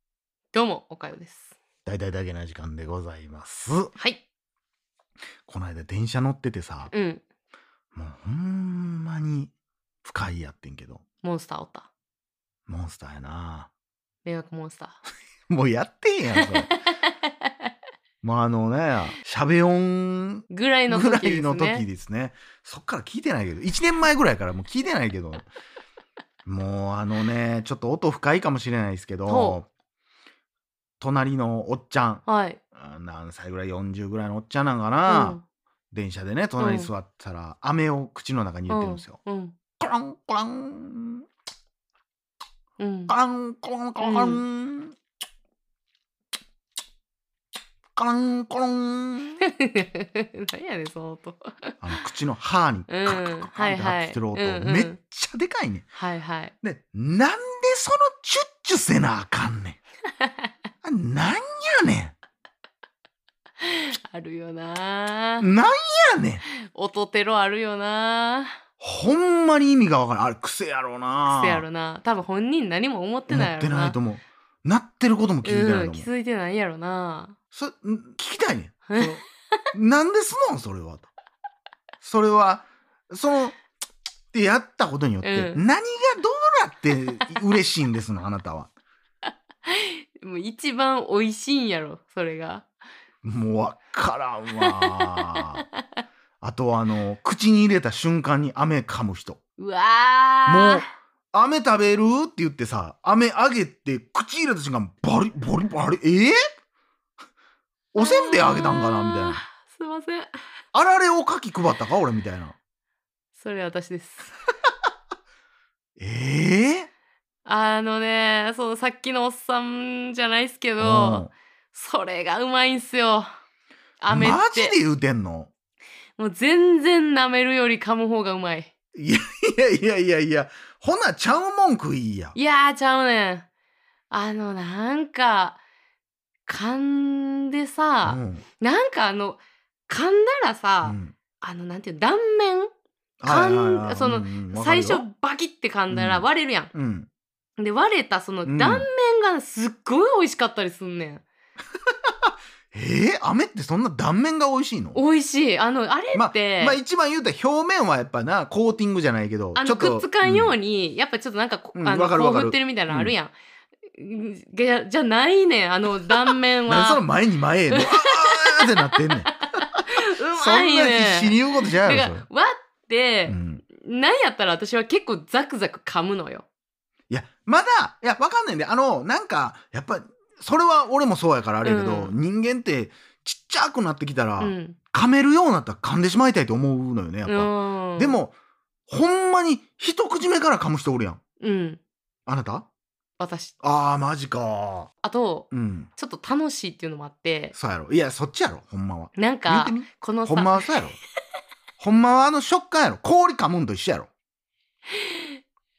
どうも、おかよです。大々だけな時間でございます。はい。この間電車乗っててさ、うん。もうほんまに不快やってんけど、モンスターおった。モンスターやな。迷惑モンスタもうやってんやん、 それ。ー。もうあのね、喋音ぐらいのぐら時ですね。いの時ですね。そっから聞いてないけど、1年前ぐらいからもう聞いてないけど、もうあのね、ちょっと音深いかもしれないですけほど、隣のおっちゃん、はい。あ何歳ぐらい、40ぐらいのおっちゃんなんかうな。ん電車でね隣に座ったら、飴を口の中に入れてるんですよ。うん。コロンコロンうんコ。ロンコロンコロン、コロンコロン 何やねん、その音。あの口の歯にカうんラカラカラカラって張ってる音、はいはいうんうんめっちゃでかいねはいはい。ん。でなんでそのチュッチュせなあかんねん。あなんやねあるよなー。んなんやねん音テロあるよなほんまに意味がわからんあれ癖やろうー。な癖やろな。多分本人何も思ってないなやっろてな。ないと思う。なってることも気づいてないと思う。うん、気づいてないやろな。そん聞きたいねん。そえのなんですのんそれはと。それはそのってやったことによって、うん何がどうなって嬉しいんですのあなたは。 もう一番美味しいんやろ、それが。もうわからんわ。あとはあの口に入れた瞬間に飴噛む人。うわ飴食べるって言ってさ�ሜあげて口入れた瞬間バリバリバリえー、ーおせんべいあげたんかなみたいあーな。すいません。あられおかき配ったか俺みたいな。それ私です。ええあのね、そのさっきのおっさんじゃないっすけーど、うんそれがうまいんすよ。飴っマジでて。言うてんのもう全然舐めるより噛む方がうまい。いやいやいやいやいやほなちゃうもん食いやいやーちゃうねん。あの、なんか、噛んでさ、うんなんかあの、噛んだらさ、うんあの、なんていう、断面はいはいはいかんそのうんうんわかる最よ初バキって噛んだらうん割れるやん。うんで、割れたそのうん断面がすっごい美味しかったりすんねん。えー、飴ってそんな断面が美味しいの美味しい。あの、あれまあって、まあ一番言うたら表面はやっぱなコーティングじゃないけどあちょのっとくっつかんよううんに、やっぱちょっとなんかこ、うんあのわかるわかこるう振ってるみたいなのあるやん。じゃじゃないねんあの断面 なんでそのは。前に前 へのあーってなってんねんうそんまない必死にねん。言うことじゃだかないらよ割ってう、ん、なんやったら私は結構ザクザク噛むのよ。いやまだいやわかんないんであのなんかやっぱそれは俺もそうやからあれやけど、う人間ってちっちゃくなってきたら、うん。噛めるようになったら噛んでしまいたいと思うのよねやっぱ、うんで、もほんまに一口目から噛む人おるやんうん。あなた私。あーマジかあと、うんちょっと楽しいっていうのもあって、そうやろいやそっちやろほんまはなん言っかて、みこのほさ、んまはそう やろほんまはあの食感やろ氷噛むんと一緒 やろ、